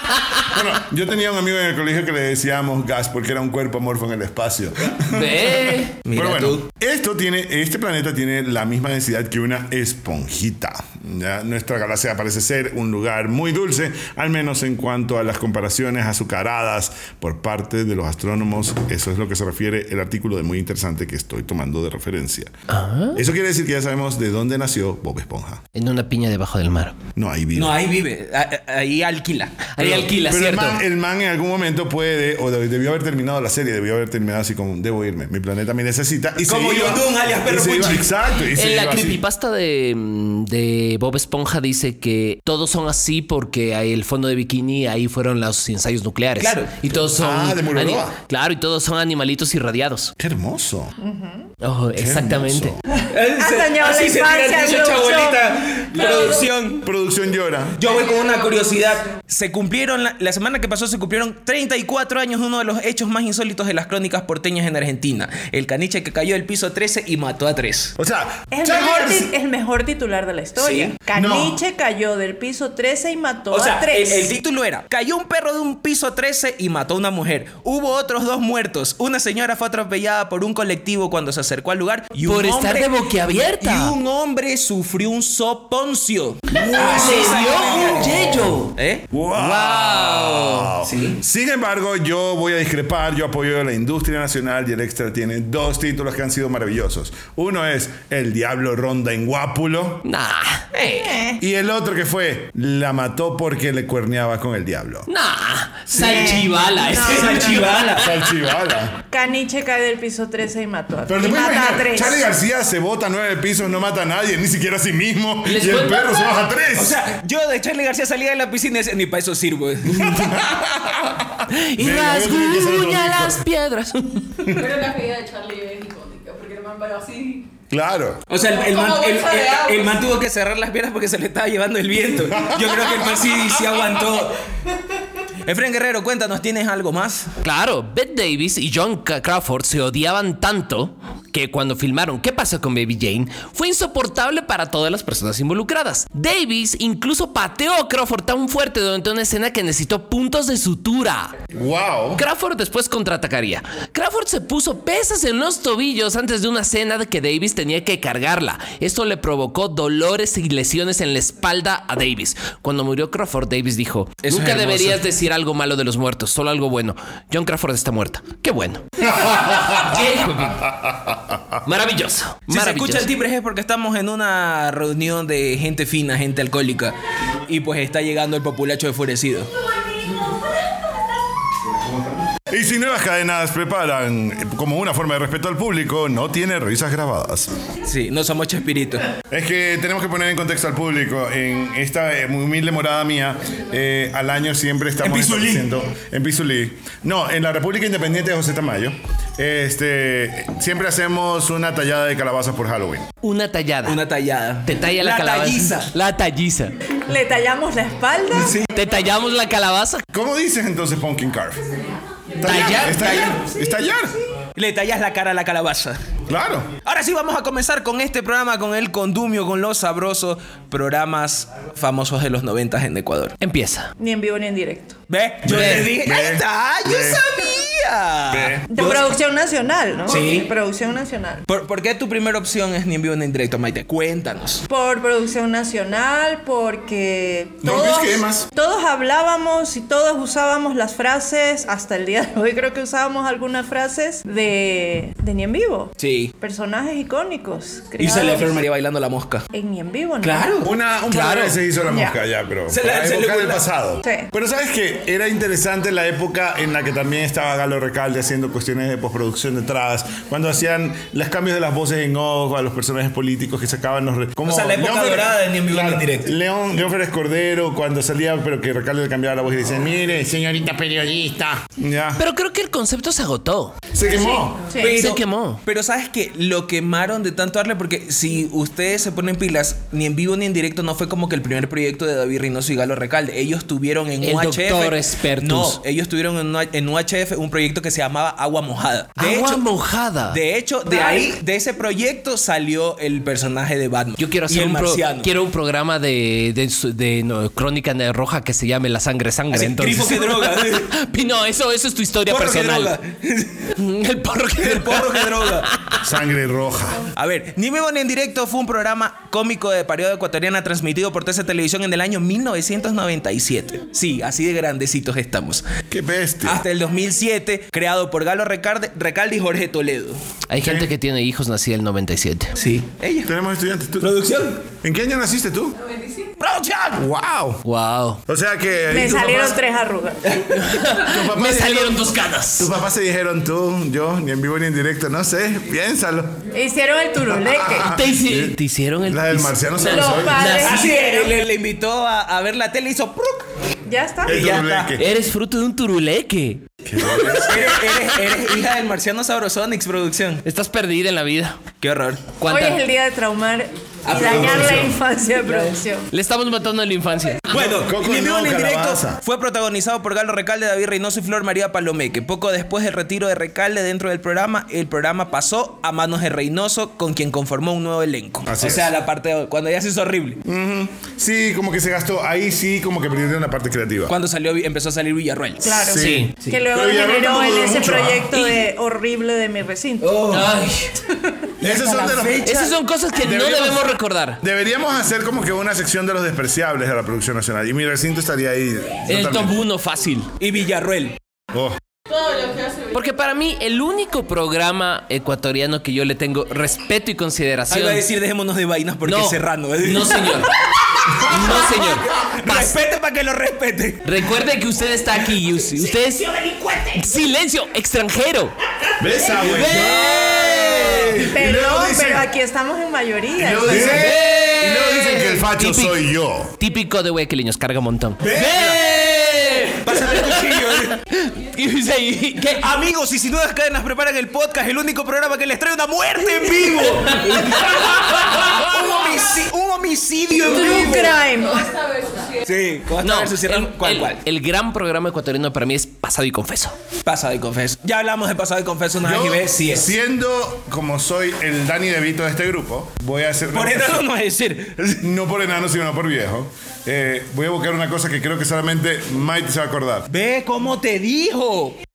Bueno, yo tenía un amigo en el colegio que le decíamos gas porque era un cuerpo amorfo en el espacio. ¿Ve? Mira Pero bueno, tú. esto tiene, este planeta tiene la misma densidad que una esponjita. ¿ya? Nuestra galaxia parece ser un lugar muy dulce, al menos en cuanto a las comparaciones azucaradas por parte de los astrónomos. Eso es lo que se refiere el artículo de muy interesante que estoy tomando de referencia. Ah. Eso quiere decir que ya sabemos de dónde nació Bob Esponja. En una piña debajo del mar. No hay vida. No, ahí vive. A- a- Ahí alquila. Ahí alquila, Pero el ¿cierto? man, el man en algún momento puede, o deb- debió haber terminado la serie, debió haber terminado así como, debo irme, mi planeta me necesita. Y se Como iba, Yondun, alias y Perro se iba, Puchi. Exacto. Y se En la iba así. creepypasta de, mm, de Bob Esponja dice que todos son así porque ahí el fondo de bikini ahí fueron los ensayos nucleares. Claro. Y todos son. Ah, de Mururoa. ani- Claro, y todos son animalitos irradiados. Qué hermoso. Oh, exactamente. hermoso. Así dañado la Ah, Ah, se tiran infancia, muchas Groucho. chabolitas. Producción. Producción. Producción llora. Yo voy con una curiosidad. Se cumplieron, la, la semana que pasó se cumplieron 34 años de uno de los hechos más insólitos de las crónicas porteñas en Argentina. El caniche que cayó del piso 13 y mató a tres. O sea, Es el, mejor, Charles. ti- el mejor titular de la historia. Sí. Caniche cayó del piso 13 y mató O sea, a 3. el, el título era, cayó un perro de un piso 13 y mató a una mujer. Hubo otros dos muertos. Una señora fue atropellada por un colectivo cuando se acercó al lugar. Y un Por estar hombre- de boquiabierta. Y un hombre sufrió un soponcio. ¡Se dio un yello! ¿Eh? Wow. Sí. Sin embargo, yo voy a discrepar, yo apoyo a la industria nacional y el Extra tiene dos títulos que han sido maravillosos. Uno es El Diablo Ronda en Guápulo Nah, Eh. Eh. y el otro que fue La mató porque le cuerneaba con el diablo. nah. Salchivala. ese es salchivala. Salchivala. Caniche cae del piso 13 y mató a Pero 3. te Y puedes mata a imaginar, 3. Charlie García se bota nueve pisos, no mata a nadie, ni siquiera a sí mismo. Les y el cuento- perro se baja a tres. O sea, yo de Charlie García salía de la piscina y decía, ni para eso sirvo. Y Venga, voy a tener que hacer otro rasguña disco. las piedras. Pero la caída de Charlie es icónica, porque el man va así. claro. O sea, el, el man, Como el- bolsa de el- agua. el man tuvo que cerrar las piernas porque se le estaba llevando el viento. Yo creo que el man sí, sí aguantó. Efren Guerrero, cuéntanos, ¿tienes algo más? Claro, Bette Davis y John C- Crawford se odiaban tanto que cuando filmaron ¿Qué pasó con Baby Jane? fue insoportable para todas las personas involucradas. Davis incluso pateó a Crawford tan fuerte durante una escena que necesitó puntos de sutura. Wow. Crawford después contraatacaría. Crawford se puso pesas en los tobillos antes de una cena de que Davis tenía que cargarla. Esto le provocó dolores y lesiones en la espalda a Davis. Cuando murió Crawford, Davis dijo, Eso es nunca hermoso. deberías decir algo malo de los muertos, solo algo bueno. John Crawford está muerta. Qué bueno. Maravilloso. Si se maravilloso. escuchan timbres es porque estamos en una reunión de gente fina, gente alcohólica. Y pues está llegando el populacho enfurecido. Y si nuevas cadenas preparan, eh, como una forma de respeto al público, no tiene risas grabadas. Sí, no somos chespiritos. Es que tenemos que poner en contexto al público. En esta eh, muy humilde morada mía, eh, al año siempre estamos En Pizulí. estableciendo- en Pizulí. No, en la República Independiente de José Tamayo. Este, siempre hacemos una tallada de calabazas por Halloween. Una tallada. Una tallada. Te talla la, calabaza. talliza. La talliza. Le tallamos la espalda. Te tallamos la calabaza. ¿Cómo dices entonces pumpkin carve? Tallar, Es tallar. Es tallar. Le tallas la cara a la calabaza. Claro. Ahora sí, vamos a comenzar con este programa, con el condumio, con los sabrosos programas famosos de los noventas en Ecuador. Empieza. Ni en vivo ni en directo. ¿Ve? Yo Ve, le dije. ve, ¡Ahí está! ¡Yo ve. sabía! De producción nacional, ¿no? Sí. De producción nacional. ¿Por, por qué tu primera opción es ni en vivo ni en directo, Maite? Cuéntanos. Por producción nacional, porque No, todos, ¿qué más? todos hablábamos y todos usábamos las frases, hasta el día de hoy creo que usábamos algunas frases de, de Ni en Vivo. Sí. Personajes icónicos. Y creados salió Flor María bailando la mosca. En Ni en Vivo, ¿no? Una, un par de veces hizo la mosca ya, pero Se fue la- la se le época del ocurrió. pasado. Sí. Pero sabes que era interesante la época en la que también estaba Galo Recalde haciendo cuestiones de postproducción detrás, cuando hacían los cambios de las voces en off a los personajes políticos que sacaban los... re- Como O sea, la época León Férez- dorada de Ni en Vivo, ni en Directo. León, León Férez Cordero, cuando salía, pero que Recalde le cambiaba la voz y Ah. decía, mire, señorita periodista. Ya. Pero creo que el concepto se agotó. Se quemó. Sí. Pues, Se quemó. Pero sabes que lo quemaron de tanto darle porque si ustedes se ponen pilas, ni en vivo ni en directo no fue como que el primer proyecto de David Reynoso y Galo Recalde. Ellos tuvieron en El UHF. doctor Expertus. No, ellos tuvieron en UH- en UHF un proyecto que se llamaba Agua Mojada. De Agua hecho, mojada. de hecho, de ahí, de ese proyecto salió el personaje de Batman. Yo quiero Y hacer el un, pro- marciano. quiero un programa de, de, su- de, no, crónica ne- roja que se llame La Sangre Sangre. Así, entonces. grifo que droga. no, eso, eso es tu historia Porro que personal. El porro que droga. El droga. porro que droga. Sangre roja. A ver, Ni Vivo ni en Directo fue un programa cómico de parodia ecuatoriana transmitido por TC Televisión en el año 1997. Sí, así de grandecitos estamos. Qué bestia. Hasta el 2007, creado por Galo Recarde- Recalde y Jorge Toledo. Hay gente que tiene hijos nacida en el 97. Sí. Ella. Tenemos estudiantes. ¿Tú? Producción. ¿En qué año naciste tú? ¡Producción! ¡Wow! Wow. O sea que... ahí Me tus salieron papás- tres arrugas. tus papás Me dijeron- salieron dos canas. Tus papás se dijeron tú, yo, ni en vivo ni en directo, no sé, piénsalo. Hicieron el turuleque. Te, hici- te hicieron el. Ah, eh, La del marciano se Los lo soy. padres Ah, Así hicieron- le, le invitó a, a ver la tele y hizo. ¡pruc! Ya está. El Ya turuleque. Eres fruto de un turuleque. Eres, eres- eres hija del marciano Saurosonics, producción. Estás perdida en la vida. Qué horror. ¿Cuánta- Hoy es el día de traumar y dañar la infancia de producción. Le estamos matando a la infancia. Bueno, Coco y mi vivo no, en directo calabaza. fue protagonizado por Galo Recalde, David Reynoso y Flor María Palomeque. Poco después del retiro de Recalde dentro del programa, el programa pasó a manos de Reynoso, con quien conformó un nuevo elenco. Así o sea, es. la parte de- cuando ya se hizo horrible. Sí, como que se gastó. Ahí sí, como que perdieron la parte creativa. Cuando salió, empezó a salir Villarroel. Claro. Sí. Que luego Pero ya no generó en duró ese mucho, Oh. ¿ah? proyecto de horrible de mi recinto. Ay, Esas son de los- esas son cosas que no Deberíamos- debemos recordar. Deberíamos hacer como que una sección de los despreciables de la producción nacional. Y mi recinto estaría ahí. En el top totalmente. 1 fácil. Y Villarroel. Oh, Todo lo que hace Villarreal. Porque para mí, el único programa ecuatoriano que yo le tengo respeto y Ahí consideración. va a decir, dejémonos de vainas porque es serrano. No, señor. No, señor. Pas- Respete para que lo respete. Recuerde que usted está aquí, y us- usted es... ¡Silencio, extranjero! besa, güey. ah, Y Pero, luego dicen- pero aquí estamos en Y mayoría. luego dicen, ¡Eh! y luego dicen que el facho Típico- soy yo. Típico de huequeleños, carga un montón. Pásame el cuchillo. eh. Y dice, ¿y qué? Amigos, y si nuevas cadenas preparan el podcast, el único programa que les trae una muerte en vivo. un, homici- un homicidio en True vivo. crime. Esta vez sí. Sí, ¿cómo No, versus Sierra- el, ¿Cuál, el- cuál? el gran programa ecuatoriano para mí es Pasado y Confeso. Pasado y confeso. Ya hablamos de pasado y confeso una vez Yo, y ve, sí es. siendo como soy el Dani DeVito de este grupo, voy a hacer. Por eso no vamos a decir. No por enano, sino por viejo. Eh, voy a buscar una cosa que creo que solamente Mike se va a acordar. Ve cómo te dijo.